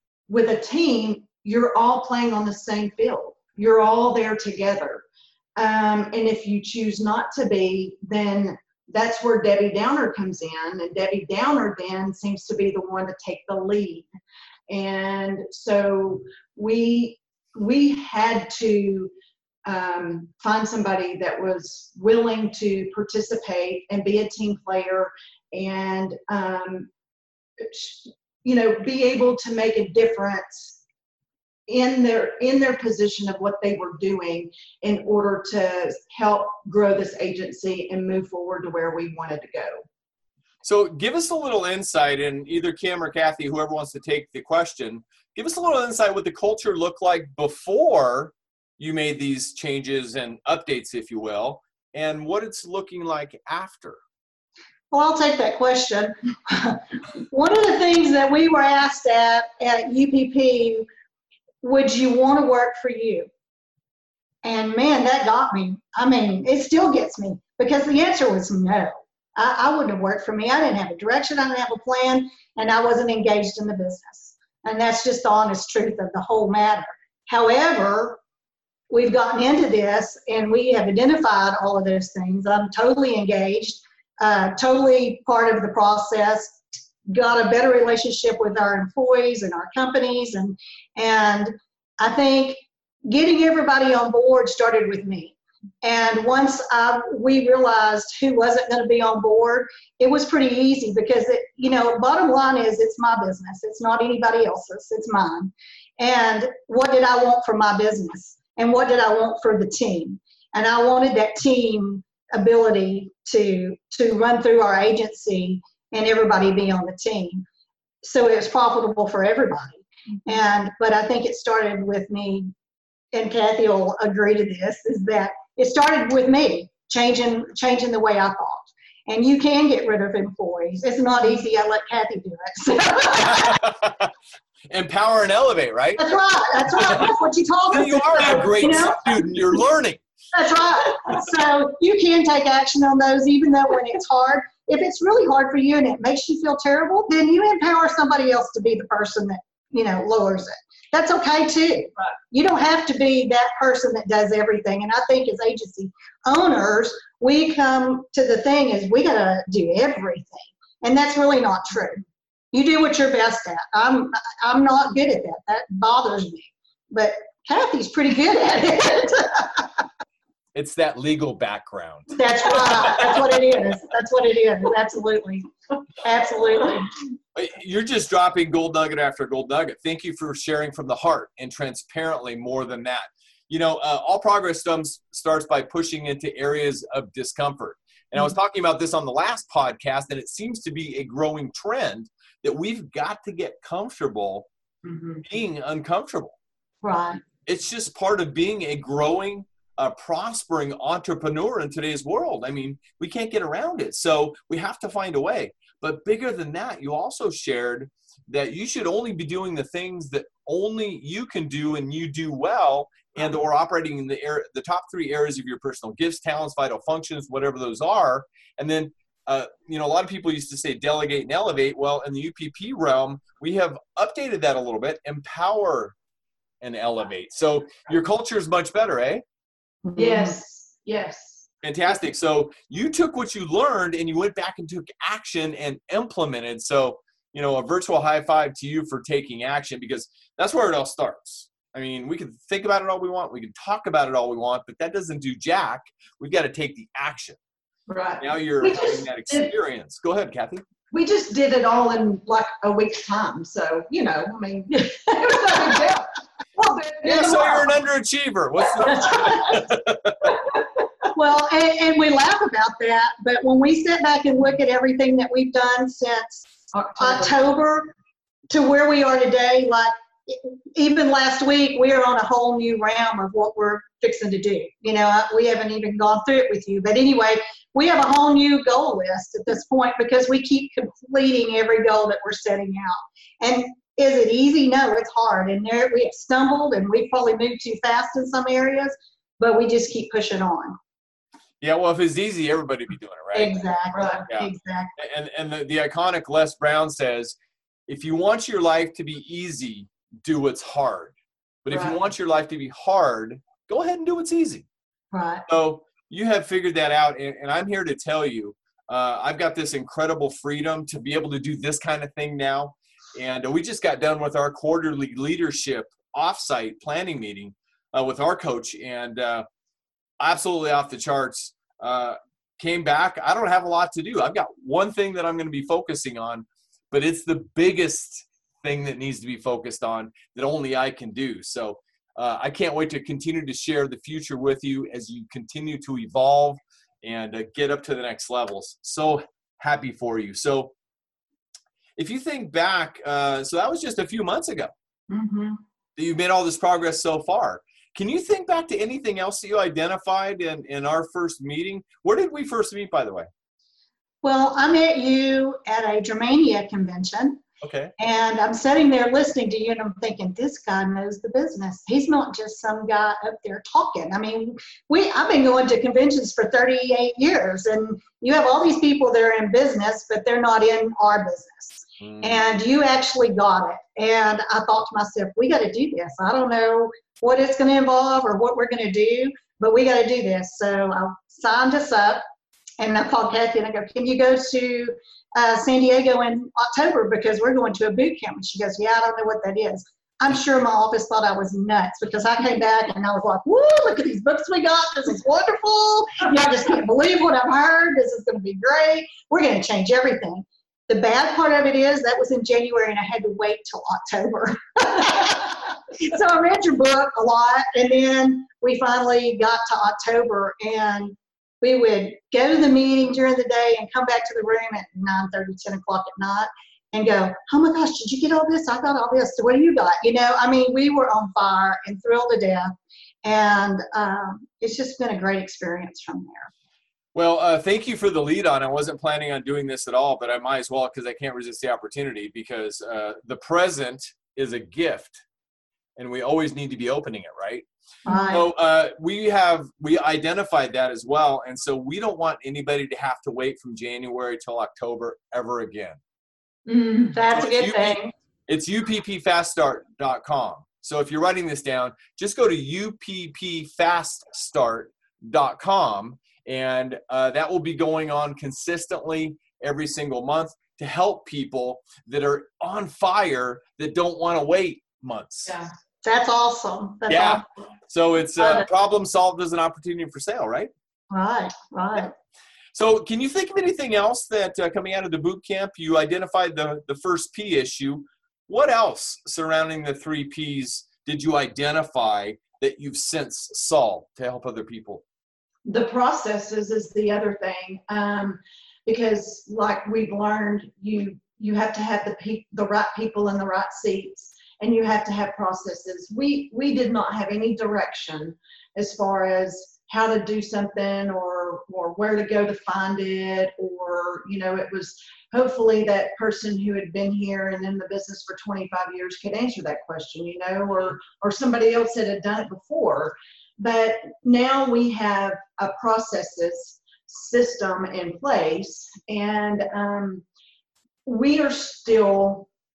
with a team you're all playing on the same field you're all there together. Um, and if you choose not to be, then that's where Debbie Downer comes in. And Debbie Downer then seems to be the one to take the lead. And so we we had to um, find somebody that was willing to participate and be a team player and um, you know be able to make a difference in their in their position of what they were doing in order to help grow this agency and move forward to where we wanted to go. So give us a little insight and either Kim or Kathy, whoever wants to take the question, give us a little insight what the culture looked like before you made these changes and updates, if you will, and what it's looking like after. Well, I'll take that question. One of the things that we were asked at at UPP would you want to work for you? And man, that got me. I mean, it still gets me because the answer was no. I, I wouldn't have worked for me. I didn't have a direction, I didn't have a plan, and I wasn't engaged in the business. And that's just the honest truth of the whole matter. However, we've gotten into this and we have identified all of those things. I'm totally engaged, uh, totally part of the process, got a better relationship with our employees and our companies and and I think getting everybody on board started with me. And once I, we realized who wasn't going to be on board, it was pretty easy because it, you know, bottom line is it's my business. It's not anybody else's. It's mine. And what did I want for my business? And what did I want for the team? And I wanted that team ability to to run through our agency and everybody be on the team. So it was profitable for everybody. Mm-hmm. And but I think it started with me, and Kathy will agree to this, is that it started with me changing changing the way I thought. And you can get rid of employees. It's not easy. I let Kathy do it. Empower and elevate, right? That's right. That's right. That's what you told me. You are a great you know? student. You're learning. That's right. So you can take action on those, even though when it's hard. If it's really hard for you and it makes you feel terrible, then you empower somebody else to be the person that you know, lowers it. That's okay too. You don't have to be that person that does everything. And I think as agency owners, we come to the thing is we gotta do everything. And that's really not true. You do what you're best at. I'm I'm not good at that. That bothers me. But Kathy's pretty good at it. it's that legal background. That's right. That's what it is. That's what it is. Absolutely. Absolutely. You're just dropping gold nugget after gold nugget. Thank you for sharing from the heart and transparently more than that. you know, uh, all progress starts by pushing into areas of discomfort. And I was talking about this on the last podcast, and it seems to be a growing trend that we've got to get comfortable Mm-hmm. being uncomfortable. Right. It's just part of being a growing, uh, prospering entrepreneur in today's world. I mean, we can't get around it. So we have to find a way. But bigger than that, you also shared that you should only be doing the things that only you can do and you do well and or operating in the air, the top three areas of your personal gifts talents vital functions whatever those are and then uh, you know a lot of people used to say delegate and elevate well in the UPP realm we have updated that a little bit empower and elevate so your culture is much better eh Mm-hmm. Yes, yes. Fantastic. So you took what you learned and you went back and took action and implemented. So, you know, a virtual high five to you for taking action because that's where it all starts. I mean, we can think about it all we want, we can talk about it all we want, but that doesn't do jack. We've got to take the action. Right. Now you're We having just that did- experience. Go ahead, Kathy. We just did it all in like a week's time. So, you know, I mean, it was no big deal. Well, Yeah, so you're an underachiever. What's the Well, and, and we laugh about that, but when we sit back and look at everything that we've done since October to where we are today, like even last week, we are on a whole new realm of what we're fixing to do. You know, we haven't even gone through it with you, but anyway, we have a whole new goal list at this point because we keep completing every goal that we're setting out. And is it easy? No, it's hard. And there we have stumbled and we've probably moved too fast in some areas, but we just keep pushing on. Yeah, well, if it's easy, everybody would be doing it, right? Exactly. Right. Yeah. Exactly. and and the, the iconic Les Brown says, if you want your life to be easy, do what's hard. But if you want your life to be hard, go ahead and do what's easy. Right. So you have figured that out, and, and I'm here to tell you, uh, I've got this incredible freedom to be able to do this kind of thing now. And uh, we just got done with our quarterly leadership offsite planning meeting uh, with our coach, and uh, absolutely off the charts. Uh, came back. I don't have a lot to do. I've got one thing that I'm going to be focusing on, but it's the biggest thing that needs to be focused on that only I can do. So uh, I can't wait to continue to share the future with you as you continue to evolve and uh, get up to the next levels. So happy for you. So if you think back, uh, so that was just a few months ago Mm-hmm. that you've made all this progress so far. Can you think back to anything else that you identified in, in our first meeting? Where did we first meet, by the way? Well, I met you at a Germania convention, Okay. and I'm sitting there listening to you, and I'm thinking, this guy knows the business. He's not just some guy up there talking. I mean, we I've been going to conventions for 38 years, and you have all these people that are in business, but they're not in our business. Mm. and you actually got it. And I thought to myself, we got to do this. I don't know what it's going to involve or what we're going to do, but we got to do this. So I signed us up and I called Kathy and I go, Can you go to uh, San Diego in October because we're going to a boot camp? And she goes, Yeah, I don't know what that is. I'm sure my office thought I was nuts because I came back and I was like, Woo, look at these books we got. This is wonderful. I just can't believe what I've heard. This is going to be great. We're going to change everything. The bad part of it is that was in January and I had to wait till October. so I read your book a lot and then we finally got to October and we would go to the meeting during the day and come back to the room at 9 30, 10 o'clock at night and go, Oh my gosh, did you get all this? I got all this. So what do you got? You know, I mean, we were on fire and thrilled to death. And um, it's just been a great experience from there. Well, uh, thank you for the lead on. I wasn't planning on doing this at all, but I might as well because I can't resist the opportunity because uh, the present is a gift and we always need to be opening it, right? Right. So uh, we have we identified that as well, and so we don't want anybody to have to wait from January till October ever again. Mm. That's a so good you- thing. It's uppfaststart.com. So if you're writing this down, just go to uppfaststart.com, and uh, that will be going on consistently every single month to help people that are on fire that don't want to wait months. Yeah. That's awesome. That's Yeah. awesome. So it's Love uh, problem solved as an opportunity for sale, right? Right, right. So, can you think of anything else that uh, coming out of the boot camp you identified the the first P issue? What else surrounding the three Ps did you identify that you've since solved to help other people? The processes is the other thing, um, because like we've learned, you you have to have the pe- the right people in the right seats, and you have to have processes. We we did not have any direction as far as how to do something or or where to go to find it or you know it was hopefully that person who had been here and in the business for 25 years could answer that question you know or or somebody else that had done it before but now we have a processes system in place and um, we are still